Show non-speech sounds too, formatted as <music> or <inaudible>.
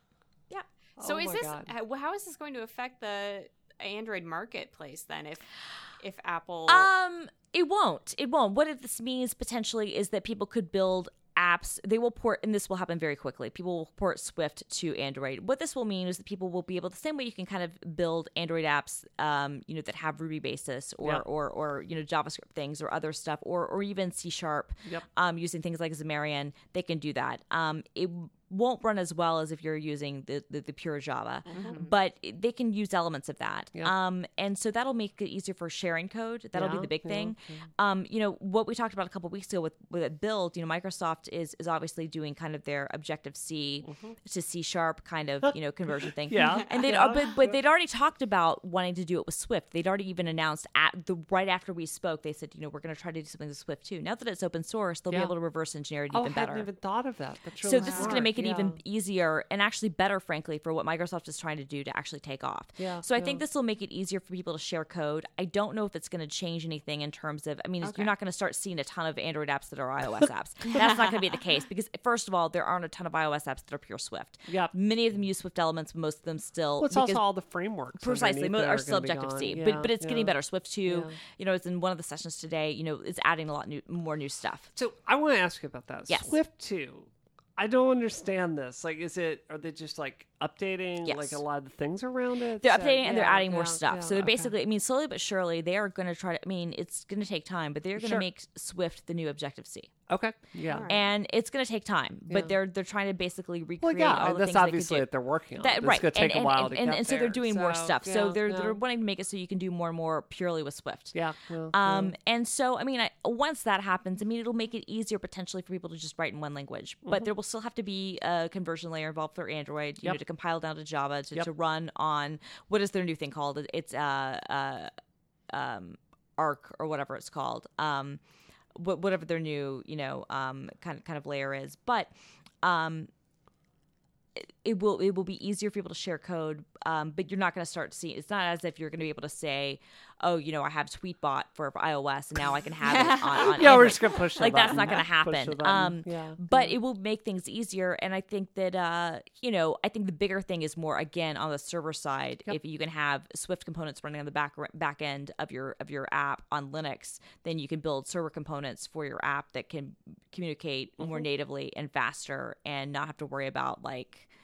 Yeah. So Oh is this God. how how is this going to affect the Android marketplace then? If if Apple Um, it won't. It won't. What this means potentially is that people could build apps. They will port, and this will happen very quickly. People will port Swift to Android. What this will mean is that people will be able, the same way you can kind of build Android apps, um, you know, that have Ruby basis or Yeah. or or you know JavaScript things or other stuff, or or even C sharp, Yep. um, using things like Xamarin. They can do that. Um, it won't run as well as if you're using the the, the pure Java, but they can use elements of that. Mm-hmm. Yeah. Um, and so that'll make it easier for sharing code. That'll be the big yeah, thing. Um, you know what we talked about a couple weeks ago with with build. You know, Microsoft is is obviously doing kind of their Objective C to C sharp kind of you know <laughs> conversion thing. Mm-hmm. Yeah, and they'd yeah. but, but they'd already talked about wanting to do it with Swift. They'd already even announced at the right after we spoke. They said, you know, we're going to try to do something with Swift too. Now that it's open source, they'll Yeah. be able to reverse engineer it even oh, even I better. hadn't even thought of that. That's So really this is going to smart. Make it Yeah. even easier and actually better, frankly, for what Microsoft is trying to do to actually take off. Yeah, So I yeah. think this will make it easier for people to share code. I don't know if it's going to change anything in terms of. I mean, you're not going to start seeing a ton of Android apps that are <laughs> iOS apps. That's not going to be the case because first of all, there aren't a ton of iOS apps that are pure Swift. Yep. Many of them use Swift elements. Most of them still. Well, it's also all the frameworks. Precisely, are still Objective C, gone. but but it's getting better. Swift two, Yeah. you know, it's in one of the sessions today. You know, is adding a lot new, more new stuff. So I want to ask you about that. Yes. Swift two. I don't understand this. Like, is it? Are they just like updating Yes. like a lot of the things around it? They're So- updating and they're yeah, adding more stuff. yeah, so they're okay. basically, I mean, slowly but surely, they are going to try to. I mean, it's going to take time, but they're going to Sure. make Swift the new Objective C, okay. Yeah. Alright. and it's going to take time. Yeah. But they're they're trying to basically recreate Well, yeah. all the that's things they obviously could do. what they're working on. That, It's right, gonna take and, a while and, to and, get and so they're there. doing more So, stuff. so they're yeah. they're wanting to make it so you can do more and more purely with Swift. Yeah. yeah, Um, and so, I mean, I, once that happens, I mean, it'll make it easier potentially for people to just write in one language. But there will still have to be a conversion layer involved for Android, you know, Yep. To compile down to Java to, Yep. to run on what is their new thing called? It's uh, uh, um, Arc or whatever it's called. Um, wh- whatever their new, you know, um, kind of kind of layer is. But um, it- will it will be easier for people to share code, um, but you're not going to start seeing. It's not as if you're going to be able to say, "Oh, you know, I have Tweetbot for, for iOS, and now I can have it on." <laughs> on yeah, we're just gonna push. the like that's not going to happen. Um, yeah. but it will make things easier, and I think that uh, you know, I think the bigger thing is more again on the server side. Yep. If you can have Swift components running on the back back end of your of your app on Linux, then you can build server components for your app that can communicate Mm-hmm. more natively and faster, and not have to worry about like